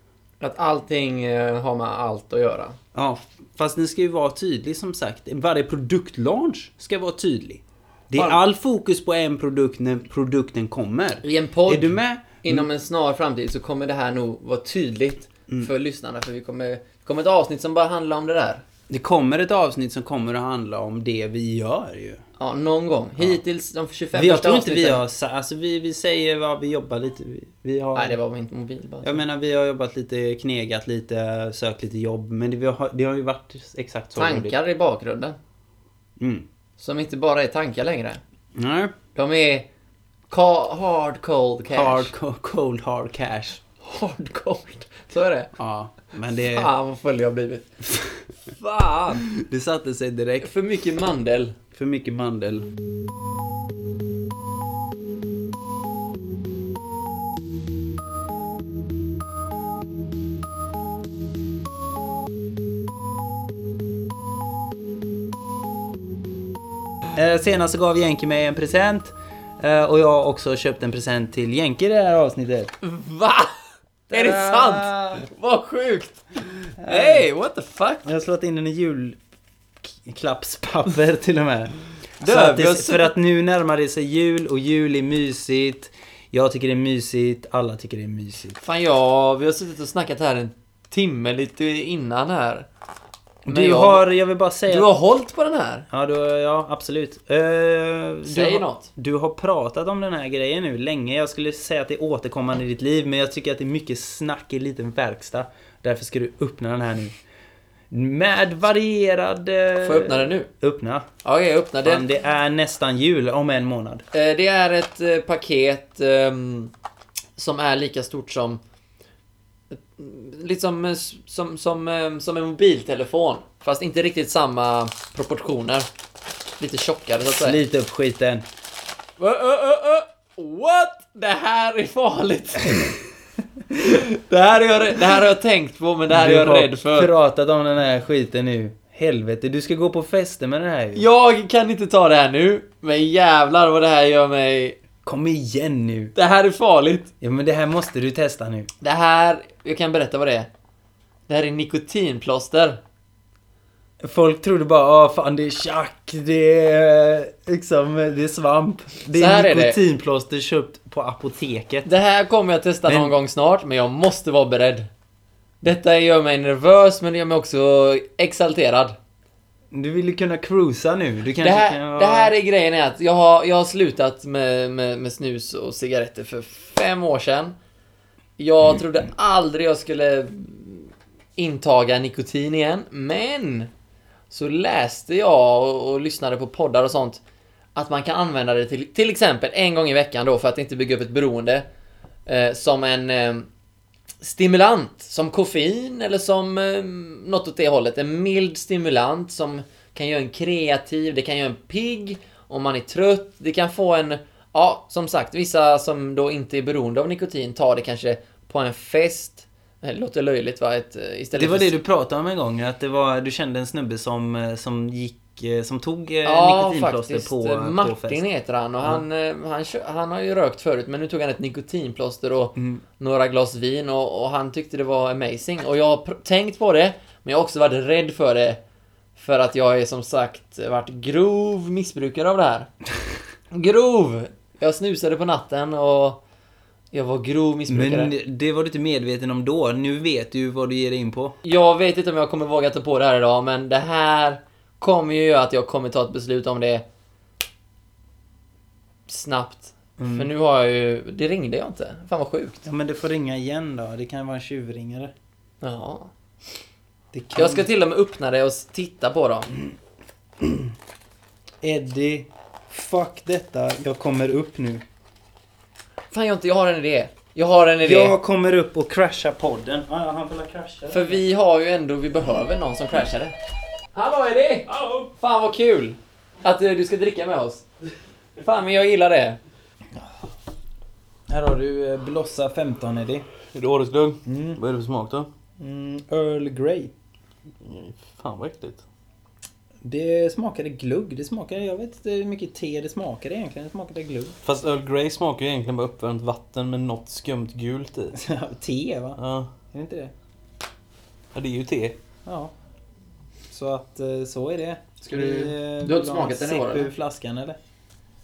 Att allting eh, har med allt att göra. Ja, fast den ska ju vara tydlig som sagt. Varje produktlaunch ska vara tydlig. Det är Fan. all fokus på en produkt när produkten kommer. I en podd. Är du med? Inom en snar framtid så kommer det här nog vara tydligt Mm. för lyssnarna. För vi kommer, det kommer ett avsnitt som bara handlar om det där. Det kommer ett avsnitt som kommer att handla om det vi gör ju. Ja, någon gång. Hittills de 25 Vi, jag första tror inte vi avsnitten- har... sa- Alltså vi, vi säger vad vi jobbar lite... Vi, vi har... Nej, det var min mobil bara. Jag menar vi har jobbat lite, knegat lite, sökt lite jobb. Men det, vi har, det har ju varit exakt så. Tankar i bakgrunden. Mm. Som inte bara är tankar längre. Nej. De är ca- hard cold cash. Hard, co- cold hard cash. hard cold. Så är det. Ja. Men det, Fan vad full jag har blivit. Fan! det satte sig direkt. För mycket mandel. För mycket mandel. Eh, Senast så gav Jenke mig en present eh, och jag har också köpt en present till Jenke i det här avsnittet. Va? Är det sant? Vad sjukt! Eh. Hey, what the fuck? Jag har slått in den i julklappspapper till och med. Dö, så att vi har det, suttit- för att nu närmar det sig jul och jul är mysigt. Jag tycker det är mysigt, alla tycker det är mysigt. Fan ja, vi har suttit och snackat här en timme lite innan här. Men Du jag- har, jag vill bara säga... Du har hållit på den här. Ja, du, har- ja absolut. Eh, du, Säg har- något. Du har pratat om den här grejen nu länge. Jag skulle säga att det är återkommande i ditt liv, men jag tycker att det är mycket snack i liten verkstad. Därför ska du öppna den här nu. Med varierad... eh, Får jag öppna den nu? Öppna. Ja, jag öppnar Fan, den. det är nästan jul om en månad. Eh, Det är ett eh, paket ehm, som är lika stort som... Lite som, eh, s- som, som, ehm, som en mobiltelefon. Fast inte riktigt samma proportioner. Lite tjockare så att säga. Lite upp skiten. Ö, ö, ö, ö. What? Det här är farligt. det, här är jag, rä- det här har jag tänkt på men det här är du jag har rädd för. pratat om den här skiten nu. Helvete, du ska gå på fester med den här ju. Jag kan inte ta det här nu. Men jävlar vad det här gör mig... Kom igen nu. Det här är farligt. Ja men det här måste du testa nu. Det här, jag kan berätta vad det är. Det här är nikotinplåster. Folk trodde bara ah fan det är tjack, det är liksom, det är svamp. Det Så här är är det. nikotinplåster köpt på apoteket. Det här kommer jag testa Men- någon gång snart, men jag måste vara beredd. Detta gör mig nervös, men det gör mig också exalterad. Du vill ju kunna cruisa nu. Du kanske Det kan här, vara... det här är grejen är att jag har, jag har slutat med, med, med snus och cigaretter för fem år sedan. Mm. Jag trodde aldrig jag skulle intaga nikotin igen, men så läste jag och, och lyssnade på poddar och sånt att man kan använda det till, till exempel en gång i veckan då för att inte bygga upp ett beroende eh, som en eh, stimulant, som koffein eller som eh, något åt det hållet. En mild stimulant som kan göra en kreativ, det kan göra en pigg om man är trött, det kan få en, ja som sagt, vissa som då inte är beroende av nikotin tar det kanske på en fest, det låter löjligt va? Ett, eh, istället Det var för- det du pratade om en gång, att det var, du kände en snubbe som, eh, som gick, eh, som tog eh, nikotinplåster på, eh, på Martin fest. heter han och han, eh, han, kö- han har ju rökt förut men nu tog han ett nikotinplåster och Mm. några glas vin och, och han tyckte det var amazing. Och jag har pr- tänkt på det, men jag har också varit rädd för det. För att jag är som sagt varit grov missbrukare av det här. grov! Jag snusade på natten och jag var grov missbrukare. Men det var du inte medveten om då. Nu vet du vad du ger dig in på. Jag vet inte om jag kommer våga ta på det här idag, men det här kommer ju göra att jag kommer ta ett beslut om det snabbt. För nu har jag ju... Det ringde jag inte. Fan vad sjukt. Ja men du får ringa igen då. Det kan vara en tjuvringare. Ja. Det kan... Jag ska till och med öppna det och s- titta på dem. Eddie. Fuck detta. Jag kommer upp nu. Fan jag inte, jag har en idé. Jag har en idé. Jag kommer upp och crashar podden. Ja, ja, han vill crasha. För vi har ju ändå, vi behöver någon som crashade. Hallå Eddie! Fan vad kul! Att eh, du ska dricka med oss. Fan men jag gillar det. Här har du eh, Blossa 15 Eddie. Är det årets glögg? Mm. Vad är det för smak då? Earl Grey. Fan vad äckligt. Det smakade glugg. Det smakade, jag vet inte hur mycket te det smakade egentligen. Det smakade glugg. Fast Earl Grey smakar ju egentligen bara uppvärmt vatten med något skumt gult i. te va? Ja, Är det inte det? Ja, det är ju te. Ja. Så att eh, så är det. Ska du- Vi, eh, har vill ha inte smakat en den i år, sipp ur eller? flaskan eller?